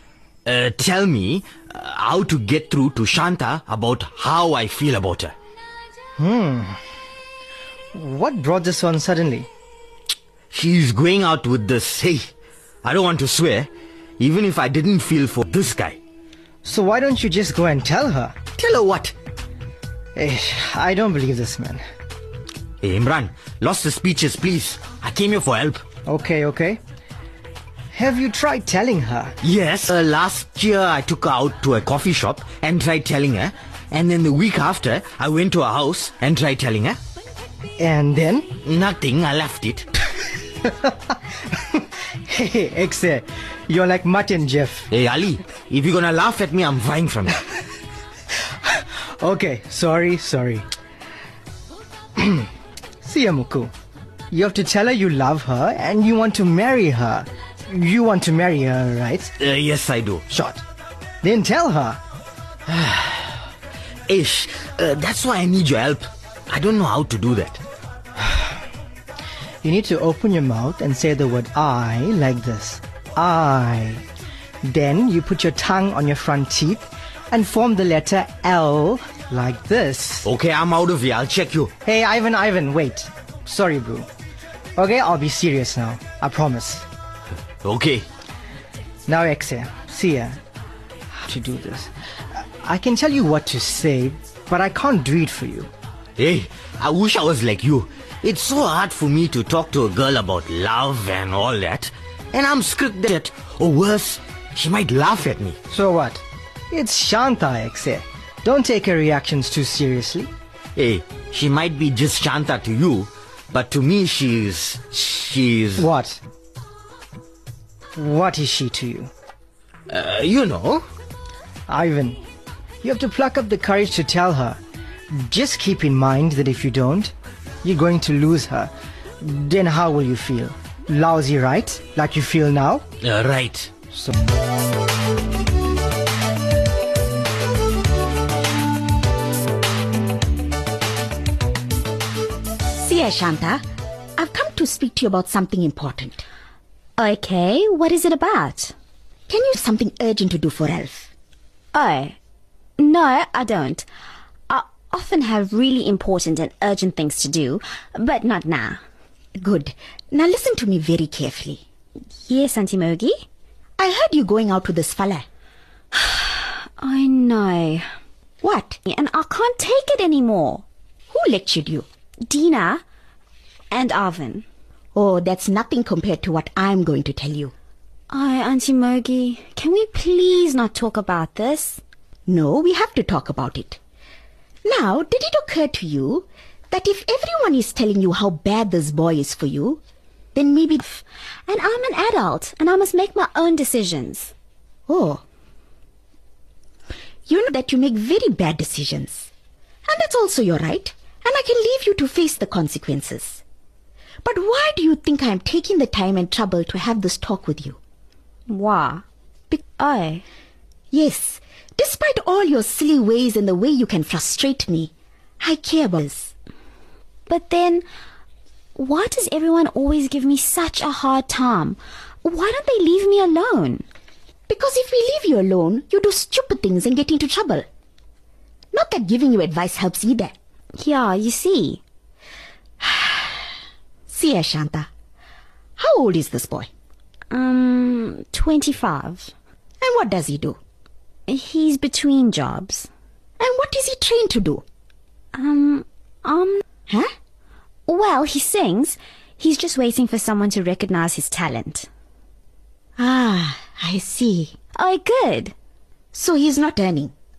Uh, tell me uh, how to get through to Shanta about how I feel about her. What brought this on suddenly? She's going out with this. Hey, I don't want to swear, even if I didn't feel for this guy. So why don't you just go and tell her? Tell her what? Eh, I don't believe this, man. Hey, Imran, lost the speeches, please. I came here for help. Okay, okay. Have you tried telling her? Yes, uh, last year I took her out to a coffee shop and tried telling her. And then the week after, I went to her house and tried telling her. And then? Nothing, I left it. Hey, Exe, you're like mutton, Jeff. hey, Ali, if you're gonna laugh at me, I'm flying from here. Okay, sorry, sorry. See ya, Muku. You have to tell her you love her and you want to marry her. You want to marry her, right? Uh, yes, I do. Short. Then tell her. Ish, uh, that's why I need your help. I don't know how to do that. You need to open your mouth and say the word I like this. I. Then you put your tongue on your front teeth and form the letter L like this. Okay, I'm out of here. I'll check you. Hey, Ivan, Ivan, wait. Sorry, bro. Okay, I'll be serious now. I promise. Okay. Now, Exe, see ya. How to do this? I can tell you what to say, but I can't do it for you. Hey, I wish I was like you. It's so hard for me to talk to a girl about love and all that. And I'm scripted at, or worse, she might laugh at me. So what? It's Shanta, Exe. Don't take her reactions too seriously. Hey, she might be just Shanta to you, but to me she's... she's... What? What is she to you? Uh, you know. Ivan, you have to pluck up the courage to tell her. Just keep in mind that if you don't, you're going to lose her. Then how will you feel? Lousy, right? Like you feel now? Uh, right. So. Here, Shanta. I've come to speak to you about something important. Okay, what is it about? Can you something urgent to do for Ralph? Oh, no, I don't. I often have really important and urgent things to do, but not now. Good. Now listen to me very carefully. Yes, Auntie Mogi? I heard you going out with this fella. I know. What? And I can't take it anymore. Who lectured you? Dina and Arvin. Oh, that's nothing compared to what I'm going to tell you. Oh, Auntie Mogi, can we please not talk about this? No, we have to talk about it. Now, did it occur to you that if everyone is telling you how bad this boy is for you, then maybe. And I'm an adult, and I must make my own decisions. Oh. You know that you make very bad decisions. And that's also your right. And I can leave you to face the consequences. But why do you think I am taking the time and trouble to have this talk with you? Why? Be- oh, Yes, despite all your silly ways and the way you can frustrate me, I care about this. but then, why does everyone always give me such a hard time? Why don't they leave me alone? Because if we leave you alone, you do stupid things and get into trouble. Not that giving you advice helps either. Yeah, you see. See, Ashanta, how old is this boy? Um, 25. And what does he do? He's between jobs. And what is he trained to do? Um, um, Huh? well, he sings. He's just waiting for someone to recognize his talent. Ah, I see. Oh, good. So he's not earning.